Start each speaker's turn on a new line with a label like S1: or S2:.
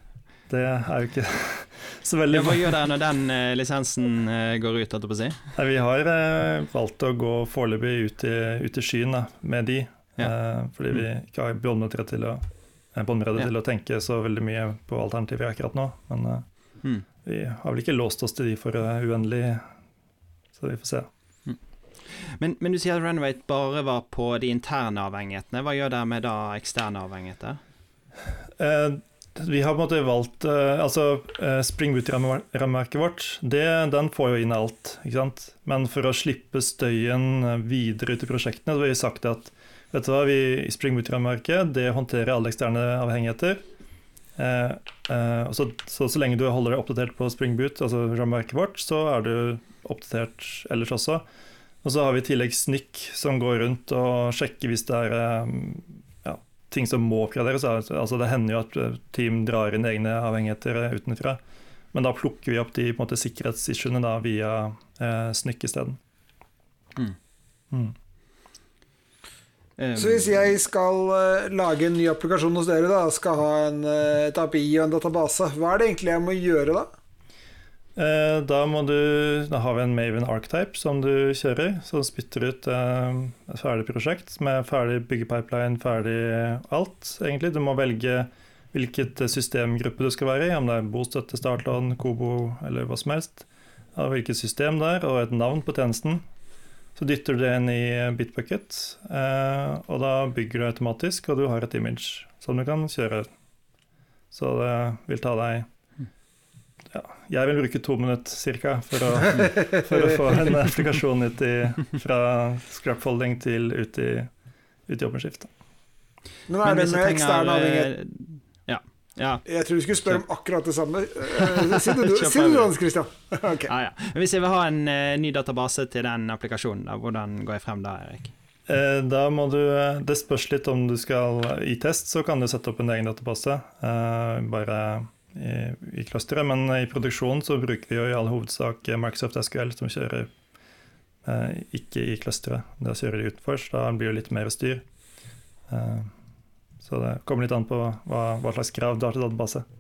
S1: det er jo ikke så veldig
S2: ja, Hva gjør dere når den lisensen går ut? På å si?
S1: Nei, vi har valgt å gå foreløpig ut, ut, i skyen da, med de, ja. fordi vi mm. ikke har båndmøtere til å båndbredde ja. til å tenke så veldig mye på alternativer akkurat nå. Men mm. vi har vel ikke låst oss til de for uh, uendelig, så vi får se. Mm.
S2: Men, men, du sier at Renovate bare var på de interne avhengighetene. Hva gjør dere med da eksterne avhengigheter?
S1: Eh, vi har på en måte valgt altså Spring Boot-rammeverket vårt, det, den får jo inn alt. ikke sant? Men for å slippe støyen videre ut i prosjektene, så har vi sagt at Vet du hva, vi i Springboot-rammeverket det håndterer alle eksterne avhengigheter. Eh, eh, så, så, så, lenge du holder deg oppdatert på Springboot, altså rammeverket vårt, så er du oppdatert ellers også. Og så har vi i tillegg SNIC som går rundt og sjekker hvis det er eh, ja, ting som må oppgraderes. Altså, det hender jo at eh, team drar inn egne avhengigheter utenfra. Men da plukker vi opp de på sikkerhetsissuene via eh, SNIC isteden. Mm. Mm.
S3: Så hvis jeg skal uh, lage en ny applikasjon hos dere, da, skal ha en, uh, et API og en database, hva er det egentlig jeg må gjøre da?
S1: Uh, da, du, da har vi en Maven Archetype som du kjører, som spytter ut et ferdig prosjekt med ferdig byggepipeline, ferdig alt, egentlig. Du må velge hvilket systemgruppe du skal være i, om det er bostøtte, startlån, Kobo eller hva som helst. Hvilket system der, og et navn på tjenesten. Så dytter du det inn i Bitbucket, eh, og da bygger du automatisk, og du har et image som du kan kjøre. Så det vil ta deg ja, Jeg vil bruke to minutter ca. For, for, å få en applikasjon ut i, fra scrapfolding til ut i, ut i OpenShift.
S3: Men er det med ekstern avhengighet? Ja. Jeg tror du skulle spørre om akkurat det samme. Eh, du, si det Hans Christian. Okay.
S2: Ja, ja. Hvis jeg vil ha en uh, ny database til den applikasjonen, da, hvordan går jeg frem da, Erik?
S1: Eh, da må du, Det spørs litt om du skal I test så kan du sette opp en egen database, bare i, i clusteret. Men i produksjonen så bruker vi jo i all hovedsak Microsoft SQL, som kjører ikke i clusteret. Da kjører de utenfor, så da blir det litt mer styr. Så det kommer litt an på hva, hva slags krav du har til database.